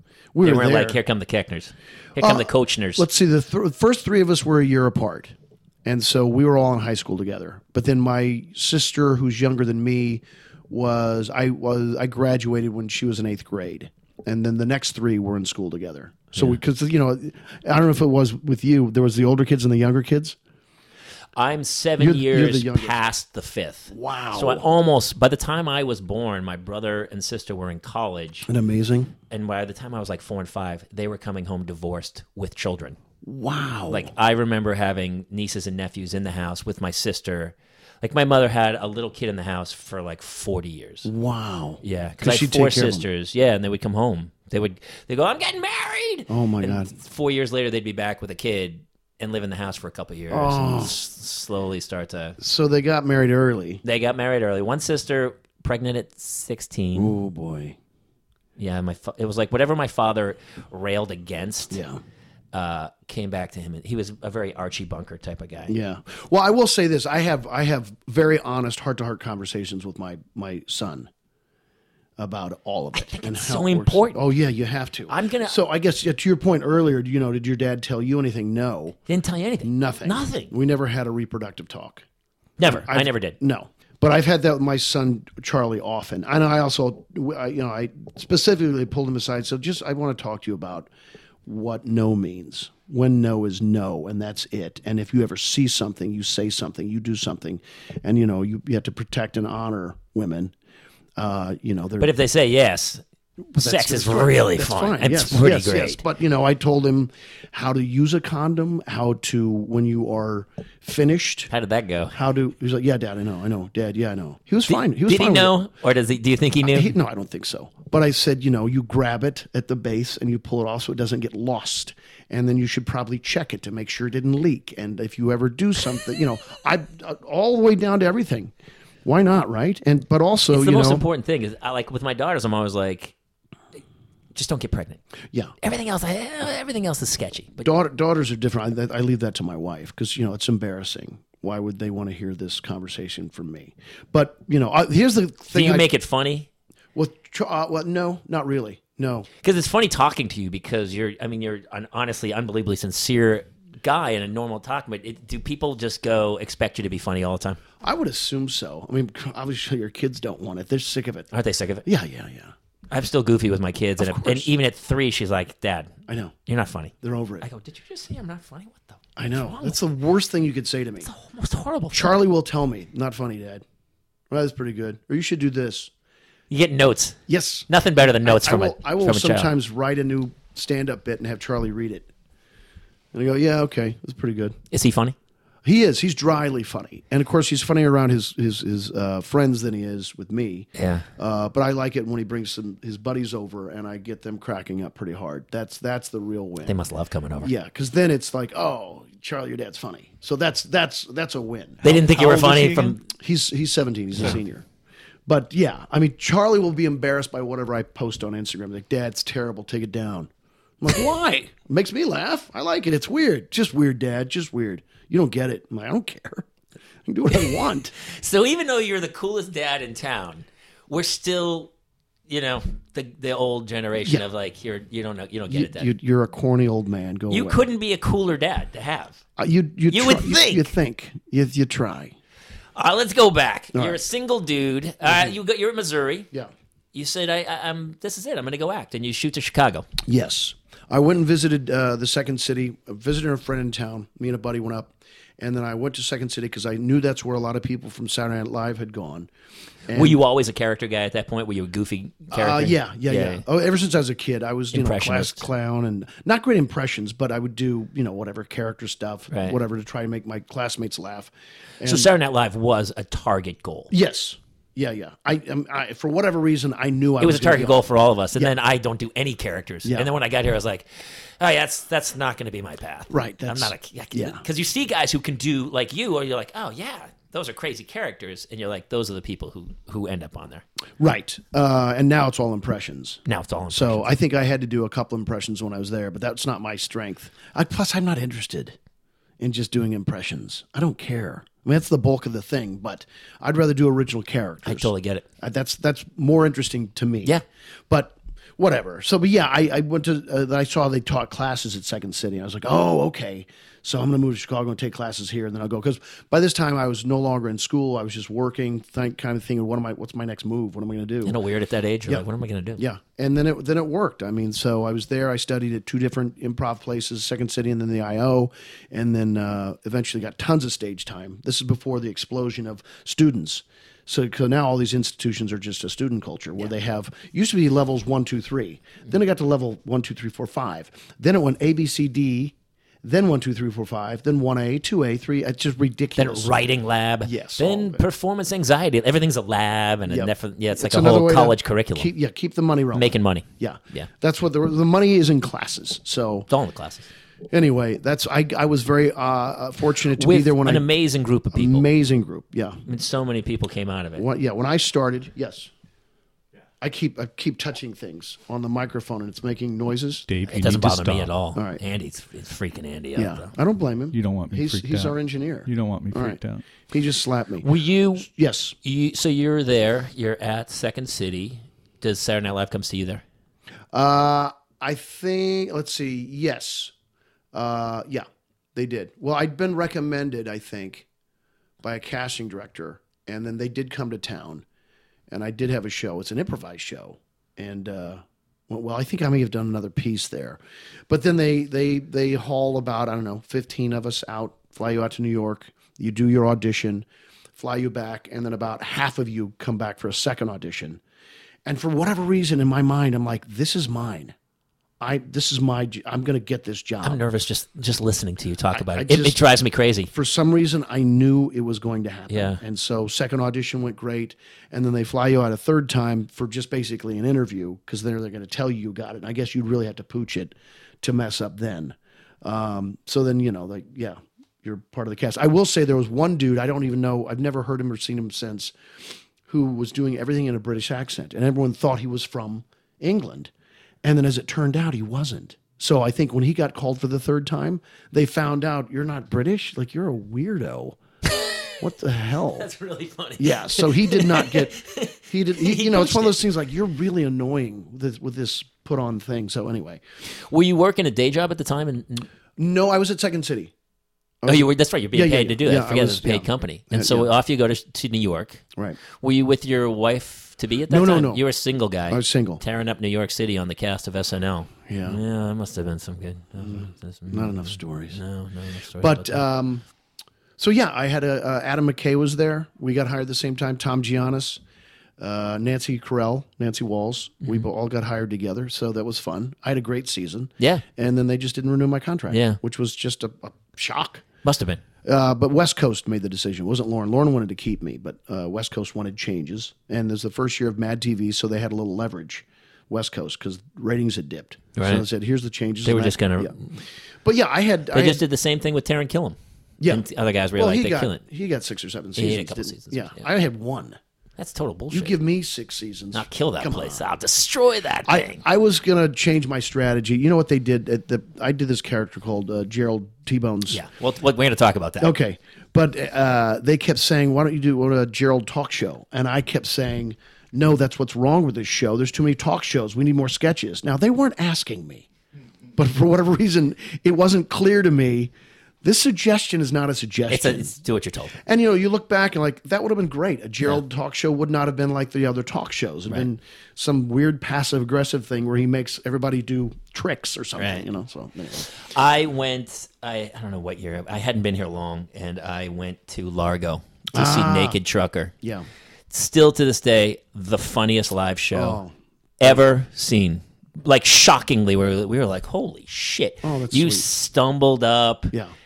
We They were weren't there. Uh, like, here come the Keckners. Here come the Kochners. Let's see. The th- first three of us were a year apart, and so we were all in high school together. But then my sister, who's younger than me, was I was I graduated when she was in eighth grade, and then the next three were in school together. So because you know, I don't know if it was with you. There was the older kids and the younger kids. I'm 7 You're- you're the years youngest. past the fifth. Wow. So I almost, by the time I was born, my brother and sister were in college. Isn't that amazing? And by the time I was like four and five, they were coming home divorced with children. Wow. Like I remember having nieces and nephews in the house with my sister. Like my mother had a little kid in the house for like 40 years. wow. Yeah, because 'Cause I had she'd four take care of 'em. sisters. Yeah, and they would come home. They would they go, I'm getting married. Oh, my And God. Four years later, they'd be back with a kid and live in the house for a couple years. Oh. And s- slowly start to. So they got married early. They got married early. One sister pregnant at 16. Oh boy. Yeah, my fa- it was like whatever my father railed against. Yeah. Uh, came back to him. He was a very Archie Bunker type of guy. Yeah. Well, I will say this: I have I have very honest heart to heart conversations with my my son about all of it and it's how so it works. important. Oh yeah, you have to. I'm gonna- So I guess yeah, to your point earlier, you know, did your dad tell you anything? No, Didn't tell you anything. nothing. Nothing. We never had a reproductive talk. Never. i never did. No. But I've had that with my son Charlie often, and I also, I, you know, I specifically pulled him aside. So just, I want to talk to you about what no means. When no is no, and that's it. And if you ever see something, you say something, you do something, and you know, you, you have to protect and honor women. Uh, you know, they're But if they say yes, sex is really that's fun. fine. It's yes, pretty yes, great. yes. But you know, I told him how to use a condom, how to when you are finished, How did that go? how to he was like yeah dad i know i know dad yeah i know he was fine he was Did fine he with know, or does he? Do you think he knew? it. He- no i don't think so but i said you know you grab it at the base and you pull it off so it doesn't get lost and then you should probably check it to make sure it didn't leak and if you ever do something you know i all the way down to everything why not right and but also It's the oh, you most know important thing is I, like with my daughters, I'm always like, just don't get pregnant. yeah Everything else, I, everything else is sketchy. But Daughter, daughters are different. I, I leave that to my wife because you know it's embarrassing. Why would they want to hear this conversation from me? But you know, I, here's the do thing. you I, make it funny? well, tr- uh, well, no, not really. No, Because it's funny talking to you because you're, I mean, you're an honestly, unbelievably sincere guy in a normal talk, but it, do people just go expect you to be funny all the time? I would assume so. I mean, obviously your kids don't want it; they're sick of it. Aren't they sick of it? Yeah, yeah, yeah. I'm still goofy with my kids, and, if- and even at three, she's like, "Dad, I know. you're not funny." They're over it. I go, "Did you just say I'm not funny? What the? I know. wrong That's the worst thing you could say to me. It's the most horrible." thing." Charlie will tell me, "Not funny, Dad." Well, that's pretty good. Or you should do this. You get notes. Yes. Nothing better than notes I from will. a I will from a child. sometimes write a new stand-up bit and have Charlie read it, and I go, "Yeah, okay, that's pretty good." Is he funny? He is. He's dryly funny, and of course, he's funnier around his his his uh, friends than he is with me. Yeah. Uh, but I like it when he brings some his buddies over, and I get them cracking up pretty hard. That's that's the real win. They must love coming over. yeah, because then it's like, oh, Charlie, your dad's funny. So that's that's that's a win. They didn't think you How were old is funny he from. again? He's he's 17. He's a senior. But yeah, I mean, Charlie will be embarrassed by whatever I post on Instagram. Like, Dad, it's terrible. Take it down. I'm like, why? It makes me laugh. I like it. It's weird. Just weird, Dad. Just weird. You don't get it. I'm like, I don't care. I can do what I want. So even though you're the coolest dad in town, we're still, you know, the the old generation of like you're you don't know you don't get you, it. Dad. You, you, you're a corny old man. Go away. couldn't be a cooler dad to have. Uh, you you, You try- would you, think. you think you, you try. All right, let's go back. you're right. Mm-hmm. a single dude. All right, you got, you're in Missouri. Yeah. You said I, I I'm this is it. I'm going to go act, and you shoot to Chicago. Yes. I went and visited uh, the second city, I visited a friend in town. Me and a buddy went up. And then I went to Second City because I knew that's where a lot of people from Saturday Night Live had gone. Were you always a character guy at that point? Were you a goofy character? Uh, yeah, yeah, yeah, Oh, ever since I was a kid, I was you know class Impressionist. clown and not great impressions, but I would do you know whatever character stuff, Right. whatever to try and make my classmates laugh. And So Saturday Night Live was a target goal. yes, yeah, yeah. I, um, I for whatever reason I knew I It was a gonna target be on- goal for all of us, and then I don't do any characters. And then when I got here, I was like, "Oh, yeah, that's that's not going to be my path." Right, I'm that's- not a yeah. Because you see guys who can do like you, or you're like, "Oh yeah, those are crazy characters," and you're like, "Those are the people who who end up on there." Right, uh, and now it's all impressions. Now it's all. So I think I had to do a couple impressions when I was there, but that's not my strength. I, plus, I'm not interested in just doing impressions. I don't care. I mean, that's the bulk of the thing, but I'd rather do original characters. I totally get it. Uh, that's that's more interesting to me. Yeah. but whatever. So, but yeah, I, I went to uh, I saw they taught classes at Second City. And I was like, oh, okay. So I'm gonna move to Chicago and take classes here, and then I'll go. Because by this time, I was no longer in school. I was just working, think, kind of thinking, what am I? What's my next move? What am I gonna do? You know, weird at that age. You're like, "What am I going to do?" Yeah, and then it then it worked. I mean, so I was there. I studied at two different improv places, Second City, and then the IO, and then uh, eventually got tons of stage time. This is before the explosion of students. So, 'cause now all these institutions are just a student culture where they have used to be levels one, two, three. Then it got to level one, two, three, four, five. Then it went A, B, C, D. Then one, two, three, four, five. Then one A, two A, three. It's just ridiculous. Writing lab. Yes, all Then of it. performance anxiety. Everything's a lab, and a Yep. nef- yeah, it's like It's a another whole way to college curriculum. Keep, yeah, keep the money rolling. making money. Yeah, Yeah. That's what the the money is in classes. So It's all in the classes. anyway, that's I I was very uh, fortunate to be With there when an I amazing group of people. amazing group. Yeah, I mean, so many people came out of it. When- yeah. When I started, yes, I keep I keep touching things on the microphone and it's making noises. Dave, you It doesn't need to bother stop. me at all. All right. Andy's it's freaking Andy out. Yeah, I don't blame him. You don't want me He's freaked he's out. our engineer. You don't want me All freaked out. He just slapped me. Were you, Yes, you? So you're there. You're at Second City. Does Saturday Night Live come see you there? uh, I think let's see. Yes, uh, yeah, they did. Well, I'd been recommended, I think, by a casting director, and then they did come to town. and I did have a show. It's an improvised show, and uh, well, well, I think I may have done another piece there, but then they they they haul about I don't know fifteen of us out, fly you out to New York. You do your audition, fly you back, and then about half of you come back for a second audition. And for whatever reason, in my mind, I'm like, this is mine. I this is my. j- I'm gonna get this job. I'm nervous just just listening to you talk about I it. It- it. just- drives me crazy. for some reason I knew it was going to happen. Yeah. And so second audition went great. And then they fly you out a third time for just basically an interview because then they're going to tell you you got it. And I guess you'd really have to pooch it to mess up then. Um, so then, you know, like, yeah, you're part of the cast. I will say there was one dude, I don't even know, I've never heard him or seen him since, who was doing everything in a British accent. And everyone thought he was from England. And then as it turned out, he wasn't. So I think when he got called for the third time, they found out you're not British. Like you're a weirdo. what the hell? That's really funny. yeah. So he did not get. He did. He, He you know, it's pushed one of it. those things like you're really annoying with this, with this put on thing. So anyway, Were you working a day job at the time? And, and- No, I was at Second City. Oh, you were. That's right. You're being Yeah, paid yeah, to yeah. do that. Yeah, I I forget it was- was a paid yeah. company. And Yeah, so yeah. off you go to, to New York. Right. Were you with your wife to be at that No, no, time? no. You were a single guy. I was single. Tearing up New York City on the cast of SNL. Yeah. Yeah, that must have been some good. that's- Not enough stories. Oh, No, no, no story about But that. um, so yeah, I had a uh, Adam McKay was there. We got hired at the same time. Tom Giannis, uh, Nancy Carell, Nancy Walls. We Mm-hmm. bo- all got hired together, so that was fun. I had a great season. Yeah. and then they just didn't renew my contract. Yeah. which was just a, a shock. must have been. Uh, but West Coast made the decision. It wasn't Lauren. Lauren wanted to keep me, but uh, West Coast wanted changes. And there's the first year of Mad TV, so they had a little leverage. West Coast because ratings had dipped. Right. So they said, "Here's the changes." They were And I- just gonna- yeah. But yeah, I had. I They had- just did the same thing with Taron Killam. Yeah. And the other guys were well, like, he they got kill it. he got six or seven he seasons. had a couple didn't- seasons, Yeah, yeah. I had one. That's total bullshit. You give me six seasons, I'll kill that Come place. on. I'll destroy that I, thing. I was gonna change my strategy. You know what they did at the? I did this character called uh, Gerald T Bones. yeah. Well, we're going to talk about that. Okay, but uh, they kept saying, "Why don't you do a Gerald talk show?" And I kept saying, "No, that's what's wrong with this show. There's too many talk shows. We need more sketches." Now they weren't asking me, but for whatever reason, it wasn't clear to me. This suggestion is not a suggestion. It's, a, it's do what you're told. And you know, you look back and like that would have been great. A Gerald talk show would not have been like the other talk shows. It'd been some weird passive aggressive thing where he makes everybody do tricks or something. Right. You know, so anyway. I went. I, I don't know what year. I hadn't been here long, and I went to Largo to Ah. see Naked Trucker. yeah. Still to this day, the funniest live show Oh. ever seen. Like shockingly, we were, we were like, "Holy shit!" Oh, that's you sweet. stumbled up. Yeah.